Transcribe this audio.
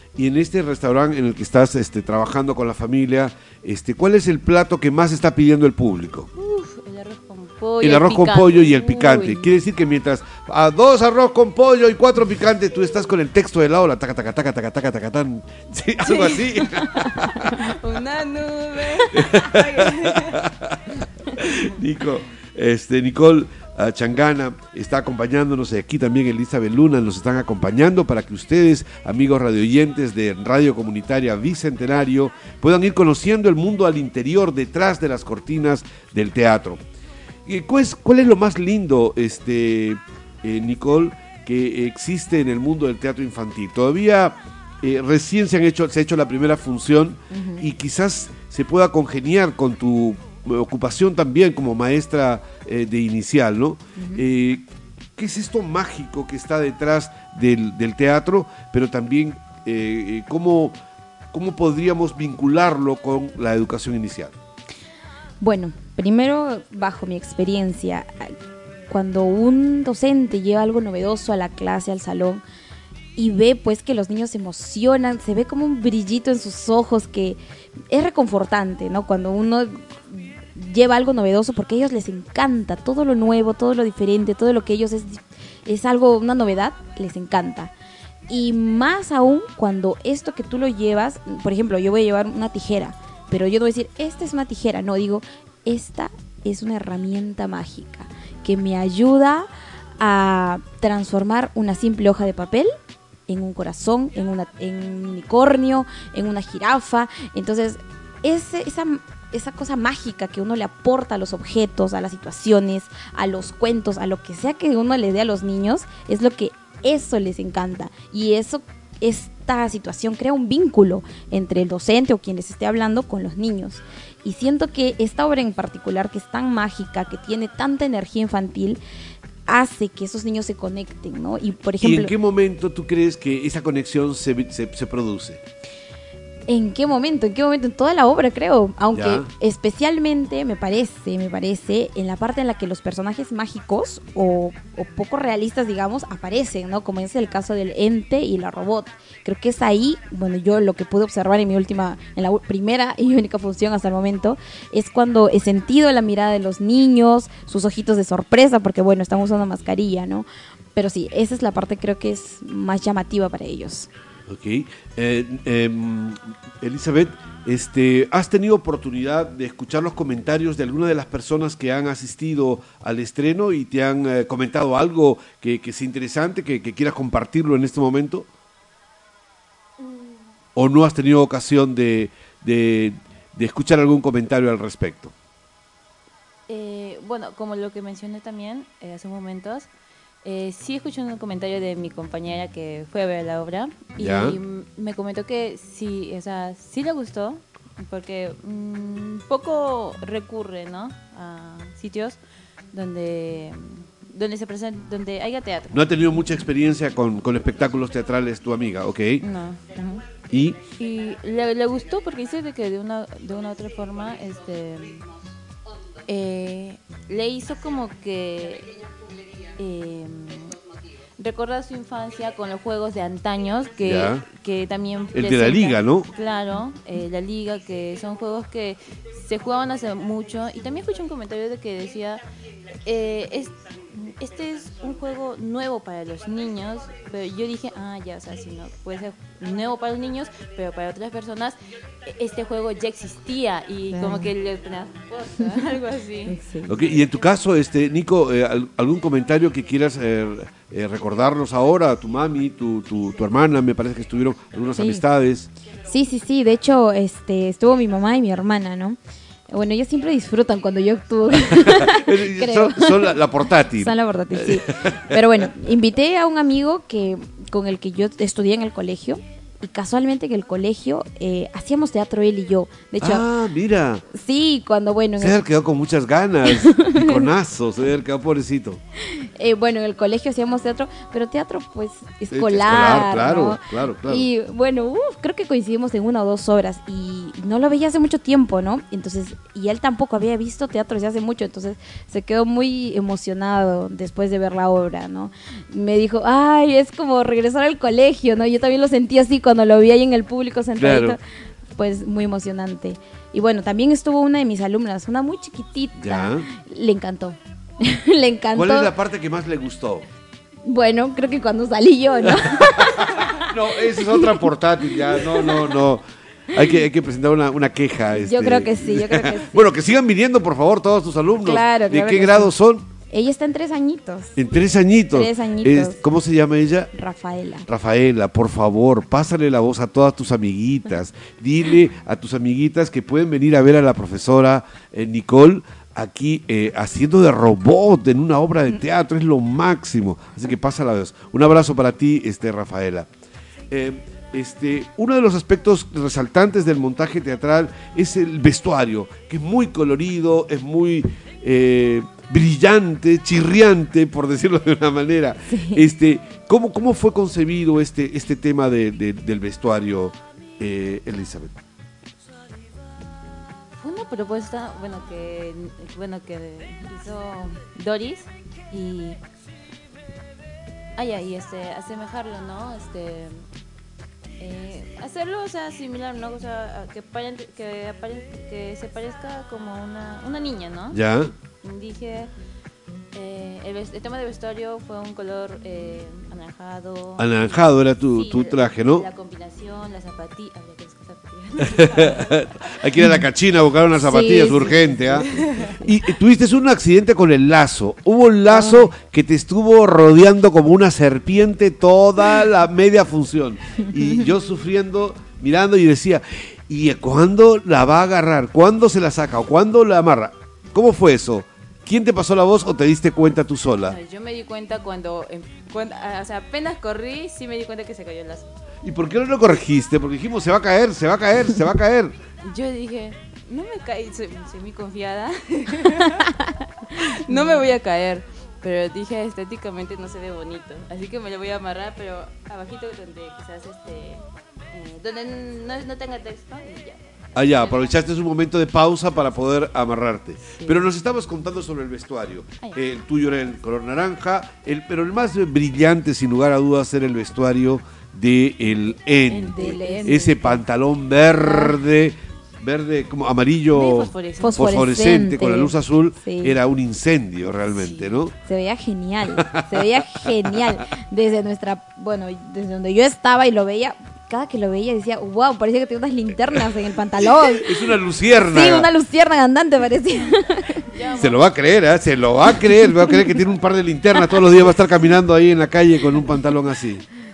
Y en este restaurante en el que estás este, trabajando con la familia, este, ¿cuál es el plato que más está pidiendo el público? El arroz con pollo. el arroz con picante. pollo y el picante. Uy. Quiere decir que mientras a dos arroz con pollo y cuatro picantes, tú estás con el texto de la ola, taca, taca, taca, taca, taca, taca, tan. Sí, algo así. Una nube. Nico, este, Nicole ah, Changana está acompañándonos y aquí también Elizabeth Luna nos están acompañando para que ustedes, amigos radioyentes de Radio Comunitaria Bicentenario, puedan ir conociendo el mundo al interior, detrás de las cortinas del teatro. ¿Y cuál, es, cuál es lo más lindo, este, eh, Nicole, que existe en el mundo del teatro infantil? Todavía eh, recién se, han hecho, se ha hecho la primera función y quizás se pueda congeniar con tu eh, ocupación también como maestra eh, de inicial, ¿no? Eh, ¿Qué es esto mágico que está detrás del, del teatro? Pero también, eh, eh, ¿cómo, ¿cómo podríamos vincularlo con la educación inicial? Bueno, primero, bajo mi experiencia, cuando un docente lleva algo novedoso a la clase, al salón, y ve pues que los niños se emocionan, se ve como un brillito en sus ojos que es reconfortante, ¿no? Cuando uno lleva algo novedoso porque a ellos les encanta todo lo nuevo, todo lo diferente, todo lo que ellos es, es algo, una novedad, les encanta. Y más aún cuando esto que tú lo llevas, por ejemplo, yo voy a llevar una tijera, pero yo no voy a decir, esta es una tijera, no, digo, esta es una herramienta mágica que me ayuda a transformar una simple hoja de papel en un corazón, en, una, un unicornio, en una jirafa. Entonces, ese, esa, esa cosa mágica que uno le aporta a los objetos, a las situaciones, a los cuentos, a lo que sea que uno le dé a los niños, es lo que eso les encanta. Y eso, esta situación crea un vínculo entre el docente o quien les esté hablando con los niños. Y siento que esta obra en particular, que es tan mágica, que tiene tanta energía infantil, hace que esos niños se conecten, ¿no? Y por ¿Y ejemplo, en qué momento tú crees que esa conexión se, se- se produce? ¿En qué momento? ¿En qué momento? En toda la obra, creo. Aunque Ya. especialmente me parece, me parece, en la parte en la que los personajes mágicos o, o poco realistas, digamos, aparecen, ¿no? Como es el caso del ente y la robot. Creo que es ahí, bueno, yo lo que pude observar en mi última, en la primera y única función hasta el momento, es cuando he sentido la mirada de los niños, sus ojitos de sorpresa, porque bueno, están usando mascarilla, ¿no? Pero sí, esa es la parte creo que es más llamativa para ellos. Ok. Eh, em, Elizabeth, este, ¿has tenido oportunidad de escuchar los comentarios de alguna de las personas que han asistido al estreno y te han eh, comentado algo que, que sea interesante, que, que quieras compartirlo en este momento? ¿O no has tenido ocasión de, de- de escuchar algún comentario al respecto? Eh, bueno, como lo que mencioné también eh, hace momentos, eh, sí escuché un comentario de mi compañera que fue a ver la obra y Ya. me comentó que sí, o sea, sí le gustó porque mm, poco recurre, ¿no? A sitios donde donde se presenta, donde haya teatro. No ha tenido mucha experiencia con, con espectáculos teatrales tu amiga, ¿ok? No. ujú. Y Y le, le gustó porque dice de que de una, de una otra forma, este, eh, le hizo como que eh, recordar su infancia con los juegos de antaños que, Ya. que también El de la liga, ¿no? Claro, eh, la liga, que son juegos que se jugaban hace mucho. Y también escuché un comentario de que decía, eh, es, este es un juego nuevo para los niños, pero yo dije, ah, ya, o sea, si no, puede ser nuevo para los niños, pero para otras personas este juego ya existía y Claro. como que le posta, algo así. Y en tu caso, este, Nico, eh, al- ¿algún comentario que quieras eh, eh, recordarnos ahora? Tu mami, tu, tu, tu hermana, me parece que estuvieron algunas Sí. amistades. Sí, sí, sí. De hecho, este, estuvo mi mamá y mi hermana, ¿no? Bueno, ellos siempre disfrutan cuando yo actúo. Creo. son son la, la portátil. Son la portátil, sí. Pero bueno, invité a un amigo que con el que yo estudié en el colegio y casualmente en el colegio eh, hacíamos teatro él y yo. De hecho, ah, mira. sí, cuando bueno, en Se el- quedado con muchas ganas y con azos, se quedado pobrecito. Eh, bueno, en el colegio hacíamos teatro, pero teatro pues escolar. escolar, claro, ¿no? claro, claro. Y bueno, uf, creo que coincidimos en una o dos obras y no lo veía hace mucho tiempo, ¿no? Entonces, y él tampoco había visto teatro desde hace mucho, entonces se quedó muy emocionado después de ver la obra, ¿no? Me dijo, ay, es como regresar al colegio, ¿no? Yo también lo sentí así cuando lo vi ahí en el público sentadito. Claro. Pues muy emocionante. Y bueno, también estuvo una de mis alumnas, una muy chiquitita. Ya. Le encantó. Le encantó. ¿Cuál es la parte que más le gustó? Bueno, creo que cuando salí yo, ¿no? No, esa es otra portátil, ya, no, no, no. Hay que, hay que presentar una, una queja. Yo este. creo que sí, yo creo que sí. bueno, que sigan viniendo, por favor, todos tus alumnos. Claro, ¿De claro qué grado sí. son? Ella está en tres añitos. En tres añitos. Tres añitos. Es- ¿Cómo se llama ella? Rafaela. Rafaela, por favor, pásale la voz a todas tus amiguitas. Dile a tus amiguitas que pueden venir a ver a la profesora eh, Nicole aquí eh, haciendo de robot en una obra de teatro. Es lo máximo. Así que pasa la voz. Un abrazo para ti, este, Rafaela. Eh, este, uno de los aspectos resaltantes del montaje teatral es el vestuario, que es muy colorido, es muy eh, brillante, chirriante, por decirlo de una manera. Este, ¿cómo, ¿Cómo fue concebido este, este tema de- de- del vestuario, eh, Elizabeth? Fue una propuesta, bueno, que bueno que hizo Doris y ah ya, y este asemejarlo, ¿no? Este eh, hacerlo, o sea, similar, ¿no? O sea, que que, apare- que se parezca como una, una niña, ¿no? ¿Ya? Dije eh, el, el tema de vestuario fue un color eh, anaranjado. Anaranjado era tu, Sí, tu traje, ¿no? La combinación, las zapatillas. Hay que ir a la cachina a buscar unas Sí, zapatillas sí, urgente, ¿ah? Y tuviste un accidente con el lazo. Hubo un lazo que te estuvo rodeando como una serpiente toda la media función. Y yo sufriendo, mirando y decía, ¿y cuándo la va a agarrar? ¿Cuándo se la saca? ¿O cuándo la amarra? ¿Cómo fue eso? ¿Quién te pasó la voz o te diste cuenta tú sola? No, Yo me di cuenta cuando, em, cuando- o sea, apenas corrí, sí me di cuenta que se cayó el lazo. ¿Y por qué no lo corregiste? Porque dijimos, se va a caer, se va a caer, se va a caer. Yo dije, no me caí, soy, soy muy confiada. no me voy a caer. Pero dije, estéticamente no se ve bonito. Así que me lo voy a amarrar, pero abajito donde quizás este... eh, donde no, no tenga texto y ya. Ah, ya, aprovechaste un momento de pausa para poder amarrarte. Pero nos estabas contando sobre el vestuario. Eh, el tuyo era el color naranja, el, pero el más brillante, sin lugar a dudas, era el vestuario de el ente. del. Ese pantalón verde, verde como amarillo fosforescente. fosforescente con la luz azul, Sí. era un incendio realmente, ¿no? Se veía genial, se veía genial. Desde nuestra, bueno, desde donde yo estaba y lo veía, cada que lo veía decía, wow, parecía que tenía unas linternas en el pantalón. Es una lucierna. Sí, una lucierna andante parecía. Se lo va a creer, ¿eh? se lo va a creer, va a creer que tiene un par de linternas todos los días, va a estar caminando ahí en la calle con un pantalón así.